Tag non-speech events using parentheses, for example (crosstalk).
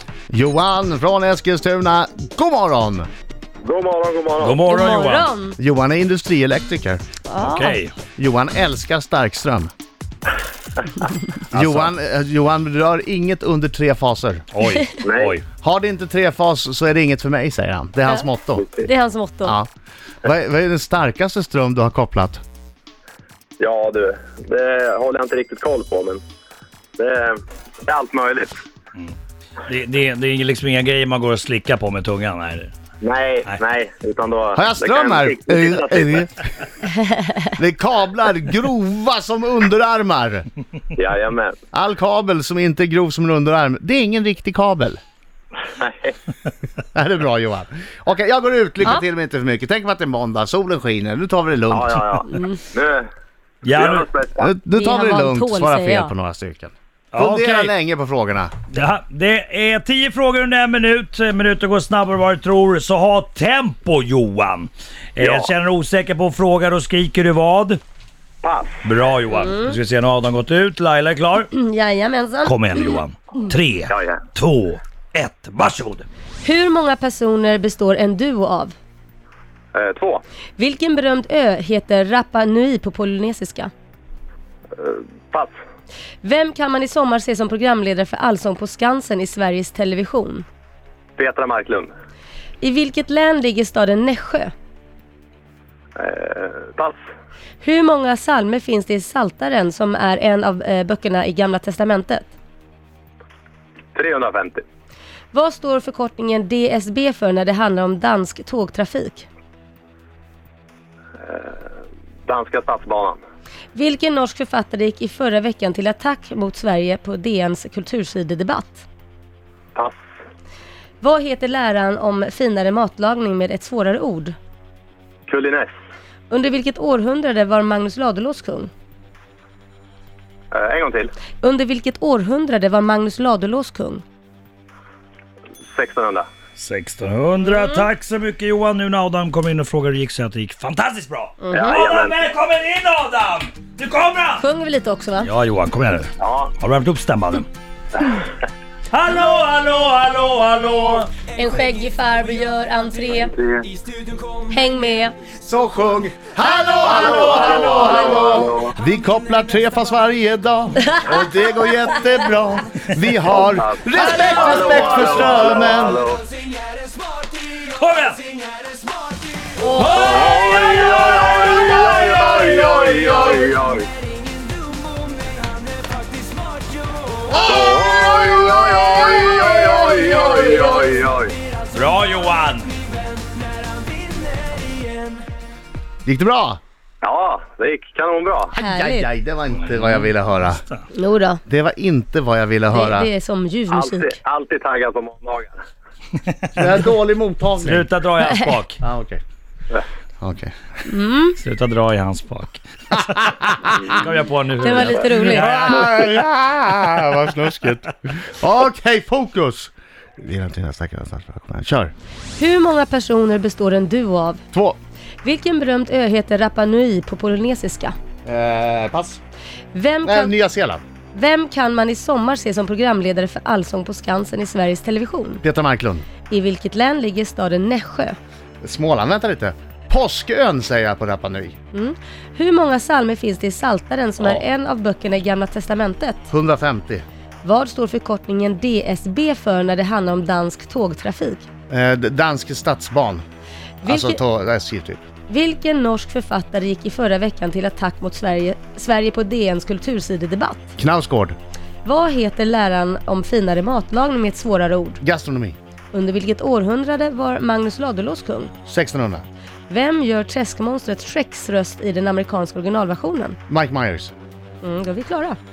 Johan från Eskilstuna, god morgon! God morgon, god morgon. God morgon, God Johan. morgon. Johan är industrielektriker. Okej. Johan älskar starkström. (laughs) Alltså. Johan, eh, Johan rör inget under tre faser. (laughs) Oj, Nej. oj. Har det inte trefas så är det inget för mig, säger han. Det är hans motto. Det är hans motto. Ja. Vad är, vad är den starkaste ström du har kopplat? Ja du, det håller jag inte riktigt koll på men det är, det är allt möjligt. Det, det, det är liksom inga grejer man går och slickar på med tungan. Här. Nej, nej, utan då... Har jag det kan ström här? Eh. riktigt finnas lite. (laughs) Det är kablar grova som underarmar. Jajamän. All kabel som inte är grov som en underarm, det är ingen riktig kabel. Nej. Det här (laughs) är bra Johan. Okej, jag går ut. Lycka Ja. till men inte för mycket. Tänk på att det är måndag, solen skiner. Nu tar vi det lugnt. Ja, ja, ja. Mm. Nu, gör Ja, vårt bästa. Nu, nu tar vi Det det här var lugnt. en tål, Svara säger fel jag. på några stycken. Ja, Fundera okej. länge på frågorna. det, det är tio frågor under en minut. Minuter går snabbare än vad du tror, så ha tempo Johan. Eh, Ja. Jag känner dig osäker på fråga, då skriker du vad? Pass. Bra Johan. Nu ska vi se, nu har Adam gått ut. Laila är klar. Mm, (laughs) Jajamensan. Kom igen Johan. Tre, Ja, ja. två, ett. Varsågod. Hur många personer består en duo av? Eh, två. Vilken berömd ö heter Rapa Nui på polynesiska? Pass. Vem kan man i sommar se som programledare för Allsång på Skansen i Sveriges Television? Petra Marklund. I vilket län ligger staden Nässjö? Eh, pass. Hur många psalmer finns det i Saltaren som är en av eh, böckerna i Gamla Testamentet? 350. Vad står förkortningen DSB för när det handlar om dansk tågtrafik? Danska Stadsbanan. Vilken norsk författare gick i förra veckan till attack mot Sverige på DNs kultursidedebatt? Pass. Vad heter läran om finare matlagning med ett svårare ord? Kuliness. Under vilket århundrade var Magnus Ladulås kung? Eh, en gång till. Under vilket århundrade var Magnus Ladulås kung? 1600. 1600. Tack så mycket Johan. Nu när Adam kom in och frågade hur det gick så att det gick fantastiskt bra. Mm. Adam, Jajamän. välkommen in Adam! Nu kommer han! Sjöng vi lite också va? Ja Johan, kom igen nu. Ja. Har du värmt upp stämbanden? hallå, hallå, hallå, hallå! En skäggig farbror gör entré. tre. Häng med! Så sjung! Hallå, hallå, hallå, hallå! Vi kopplar trefas varje dag och det går jättebra. Vi har respekt, respekt för strömmen. Hallå. Kom igen! Oj, oj, oj, oj, oj. Oj, oj, oj, oj, oj, oj, oj, oj. Bra Johan! Gick det bra? Ja, det gick kanonbra. Aj, Härligt! aj, det var inte vad jag ville höra. Jo då. Det var inte vad jag ville Det, höra. det är som ljuv musik. Alltid, alltid taggad på måndagar. Det är dålig mottagning. Sluta dra i hans bak. Ah, okej. Okej. Sluta dra i hans bak. kom jag på nu. Det var lite roligt. Ah, ja, Ah, Vad snuskigt. Okej, fokus! Vila till nästa kväll. Kom igen, Kör! Hur många personer består en duo av? Två. Vilken berömd ö heter Rapa Nui på polynesiska? Eh, pass. Vem Nej, kan, Nya Zeeland. vem kan man i sommar se som programledare för Allsång på Skansen i Sveriges Television? Petra Marklund. I vilket län ligger staden Nässjö? Småland, vänta lite. Påskön säger jag på Rapa Nui. Hur många psalmer finns det i Saltaren som Ja. är en av böckerna i Gamla Testamentet? 150. Vad står förkortningen DSB för när det handlar om dansk tågtrafik? Eh, d- dansk stadsban. Alltså Vilken- ta SJ typ. Vilken norsk författare gick i förra veckan till attack mot Sverige, Sverige på DNs kultursidedebatt? Knausgård. Vad heter läran om finare matlagning med ett svårare ord? Gastronomi. Under vilket århundrade var Magnus Ladulås kung? 1600. Vem gör träskmonstret Shreks röst i den amerikanska originalversionen? Mike Myers. Mm, då är vi klara.